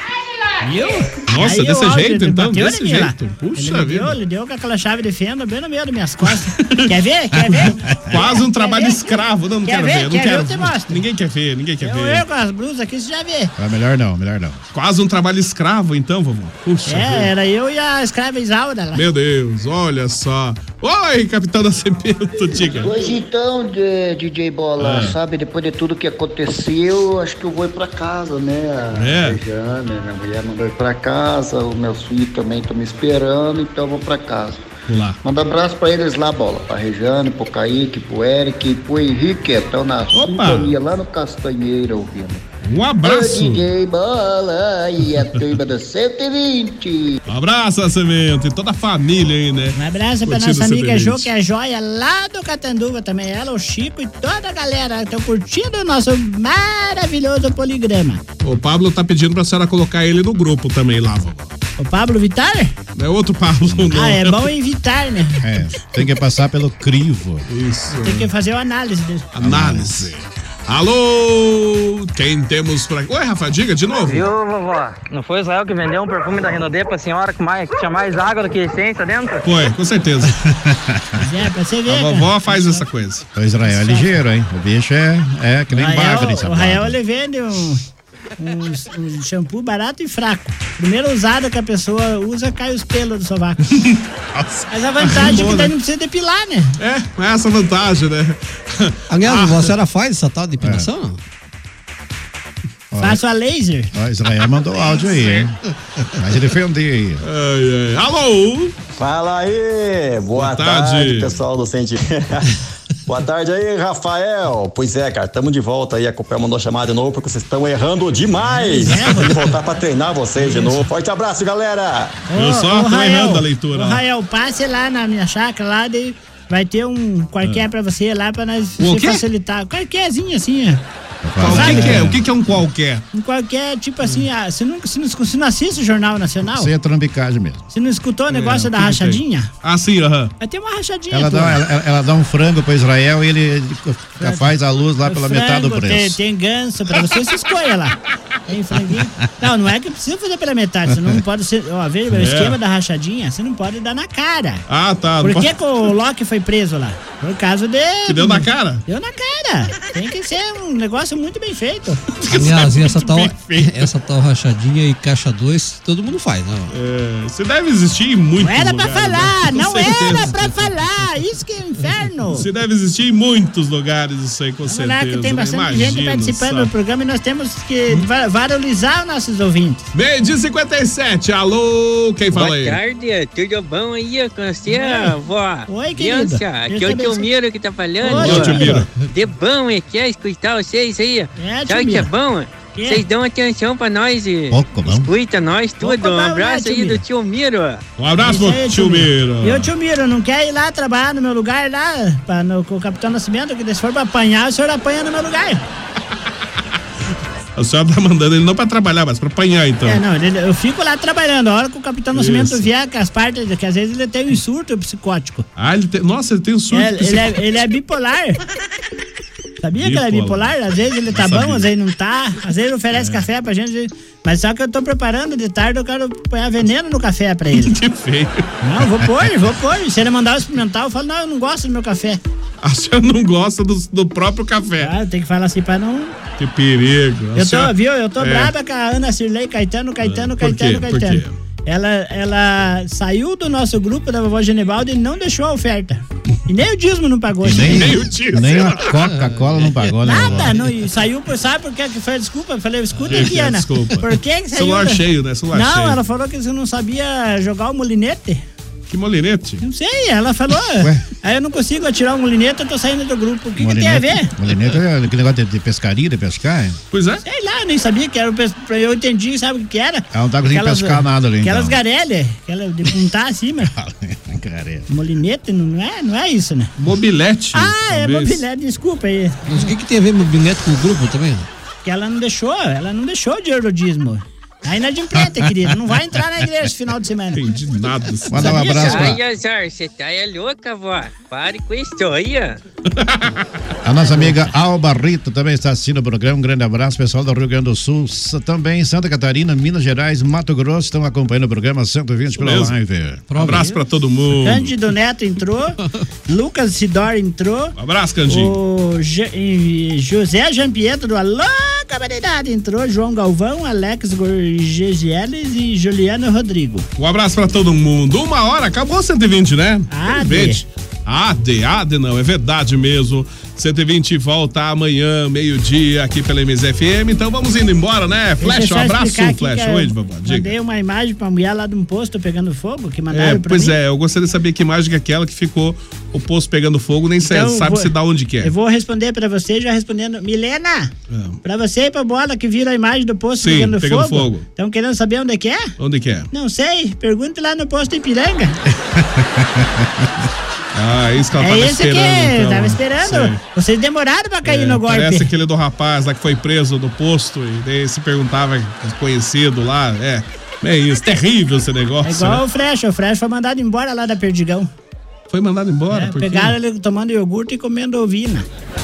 Viu? Nossa, Aí desse o áudio jeito, ele então, bateu, desse ele me lá. jeito. Puxa ele me Deu, vida. ele deu com aquela chave de fenda bem no meio das minhas costas. quer ver? Quer ver? Quase um trabalho escravo. Não, não Quer quero ver? ver, não Quer ver? quero. Eu te mostro. Ninguém quer ver, ninguém quer Eu, ver. eu com as blusas aqui, você já vê. Ah, melhor não, melhor não. Quase um trabalho escravo, então, vovó. Puxa. É, vida. era eu e a escrava Isaura lá. Meu Deus, olha só. Oi, capitão Nascimento, diga. Hoje então, de- DJ Bola, Ah. sabe, depois de tudo que aconteceu, acho que eu vou ir pra casa, né? A É. Jana, minha mulher mandou ir pra casa, os meus filhos também estão me esperando, então eu vou pra casa. Lá. Manda abraço pra eles lá, bola. Pra Rejane, pro é, Kaique, pro Eric, pro Henrique, estão na sintonia lá no Castanheira ouvindo. Um abraço. O DJ Bola e a turma do 120. Um abraço, Nascimento, e toda a família aí, né? Um abraço pra nossa amiga Jo, que é joia lá do Catanduva também. Ela, o Chico e toda a galera estão curtindo o nosso maravilhoso poligrama. O Pablo tá pedindo pra senhora colocar ele no grupo também lá, vó. O Pablo Vittar? É outro Pablo, não. Ah, é bom evitar, né? É, tem que passar pelo crivo. Isso. Tem que fazer o análise dele. Análise. Alô, quem temos por aqui? Oi, Rafa, diga de novo. Viu, vovó? Não foi Israel que vendeu um perfume da Renaudet pra senhora que, mais, que tinha mais água do que essência dentro? Foi, com certeza. É, pra você ver. Ah. A vovó faz essa coisa. O Israel é ligeiro, hein? O bicho é, é que nem bagre, O sabe? Rael ele vende um, um- um shampoo barato e fraco. Primeira usada que a pessoa usa, cai os pelos do sovaco. Mas a vantagem é que Arrumou, daí né? não precisa depilar, né? É, é essa vantagem, né? Ah. É. Aliás, vovó, a senhora faz essa tal de depilação? não? Faço a é laser. Ó, Israel mandou áudio aí, hein? Mas ele ofendeu aí. Alô! Fala aí! É, Boa, Boa tarde. tarde. pessoal do Centro. Boa tarde aí, Rafael. Pois é, cara, estamos de volta aí. A Copel mandou chamar de novo porque vocês estão errando demais. Tem que voltar pra treinar vocês de novo. Forte abraço, galera. Ô, ô, Rael, Ô, né? Rael, passe lá na minha chácara lá, daí vai ter um É. qualquer pra você lá pra nós O você quê? facilitar. Qualquerzinho assim, ó. Qual- O que, que é? O que, que é um qualquer? Um qualquer, tipo assim, ah, você, não, você, não, escu- você não assiste o Jornal Nacional? Sem a trambicagem mesmo. Você não escutou o É, negócio o da que que tem? rachadinha? Ah, sim, aham. Vai ter uma rachadinha. Ela pô. dá, ela, ela dá um frango pra Israel e ele, ele faz a luz lá pela É. Frango, metade do Tem, preço. tem ganso pra você, você escolha lá. Tem franguinho. Não, não é que precisa fazer pela metade. Você não pode ser. Ó, veja o É. esquema da rachadinha, você não pode dar na cara. Ah, tá. Por Não que, pode- que o Loki foi preso lá? Por causa dele. Que deu na cara? Deu na cara. Tem que ser um negócio muito bem feito. Aliás, e assim, essa tal, essa tal rachadinha e caixa 2, todo mundo faz, né? É, você deve existir em muitos Não era pra lugares, né? falar, Com não certeza. era pra falar. Isso que é inferno. Você deve existir em muitos lugares, isso aí, com certeza. Será É que tem né? bastante gente Imagino, participando sabe? do programa e nós temos que va- valorizar os nossos ouvintes. Meio dia 57, alô, quem fala Boa aí? tarde, é tudo bom aí com você, vó? Oi, Criança, querida. Aqui Eu é o também tio sou- Miro que tá falando. Ô, tio Miro. De bom é que é escutar vocês aí. É, Sabe tio o que é Miro. bom? Que? Vocês dão atenção pra nós e Pouco bom. escuta nós tudo. bom, um né, abraço tio aí Miro? do tio Miro. Um abraço, Isso aí, tio Miro. E o tio Miro, não quer ir lá trabalhar no meu lugar lá, pra, no, com o Capitão Nascimento, que se for pra apanhar, o senhor apanha no meu lugar. A senhora tá mandando ele não pra trabalhar, mas pra apanhar, então. É, não, ele- eu fico lá trabalhando. A hora que o Capitão Nascimento Isso. vier com as partes, que às vezes ele tem um insurto psicótico. Ah, ele tem... Nossa, ele tem um surto. É, ele, psicótico. é, ele é bipolar. Sabia que ele Bipolar. é bipolar? Às vezes ele tá Não bom, sabia. É. às vezes não tá. Às vezes ele oferece café pra gente. Mas só que eu tô preparando de tarde, eu quero pôr veneno no café pra ele. Que feio. Não, vou pôr, vou pôr. Se ele mandar eu experimentar, eu falo, não, eu não gosto do meu café. A senhora não gosta do, do próprio café. Ah, tem que falar assim pra não. Que perigo. A Eu tô, senhora- viu? Eu tô É. brava com a Ana Cirlei, Caetano, Caetano, Por quê? Caetano, Por Caetano. quê? Ela, ela saiu do nosso grupo da vovó Genebaldo e não deixou a oferta. E nem o dízimo não pagou. Nem, gente. nem uma Coca-Cola não pagou, né? Nada, não, e saiu por. Sabe por que que foi? Desculpa, eu falei, escuta É, aqui, é, Ana. desculpa. Por que que saiu? Celular da- cheio, né? Celular não, cheio. ela falou que você não sabia jogar o molinete. Que molinete? Não sei, ela falou. Aí eu não consigo atirar o molinete, eu tô saindo do grupo. O que, Um que tem a ver? Molinete é aquele negócio de, de pescaria, de pescar. hein? Pois é. Sei lá, eu nem sabia que era. o pes- Eu entendi, sabe o que que era? Ah, não tá conseguindo pescar nada ali, Aquelas então. garelhas, aquelas de puntar acima. Cara, é. Molinete não é, não é isso, né? Mobilete. Ah, é talvez. mobilete, desculpa aí. Mas o que, que tem a ver mobilete com o grupo também? Que ela não deixou, ela não deixou de erodismo. Aí não adianta, querida. Não vai entrar na igreja esse final de semana. Entendi nada. assim. Manda um abraço pra- Ai, azar, você tá é louca, vó. Pare com isso aí, ó. A nossa amiga Alba Rito também está assistindo o programa. Um grande abraço, pessoal do Rio Grande do Sul, sa- também Santa Catarina, Minas Gerais, Mato Grosso estão acompanhando o programa 120 pela mesmo. live. Um abraço pra todo mundo. Cândido Neto entrou, Lucas Sidor entrou. Um abraço, Candinho. O Je- e José Jampietro do Alô Cabaridade entrou, João Galvão, Alex Gorgegieles e Juliano Rodrigo. Um abraço pra todo mundo. Uma hora, acabou 120, né? Ah, 120. AD, AD não, é verdade mesmo. 120 volta amanhã, meio-dia, aqui pela MZFM. Então vamos indo embora, né? Flash, um Deixa eu só abraço, explicar aqui Flash. que eu Oi, babá, diga. Mandei uma imagem pra mulher lá de um posto pegando fogo, que mandaram É, pra pois mim. é, eu gostaria de saber que imagem que é aquela que ficou o poço pegando fogo, nem Então, sabe vou- se dá onde que é. Eu vou responder pra você, já respondendo. Milena, É. pra você e pra bola que viram a imagem do posto Sim, pegando, pegando fogo. fogo. Estão querendo saber onde é que é? Onde que é? Não sei, pergunte lá no posto Ipiranga. Ah, isso que ela é tava isso que esperando. eu então. tava esperando. Sei. Vocês demoraram pra cair É, no golpe. Parece aquele do rapaz lá que foi preso do posto e daí se perguntava, conhecido lá. É, é isso, terrível esse negócio. É igual né? o Fresh, o Fresh foi mandado embora lá da Perdigão. É, Foi mandado embora? por quê? pegaram ele tomando iogurte e comendo ovina.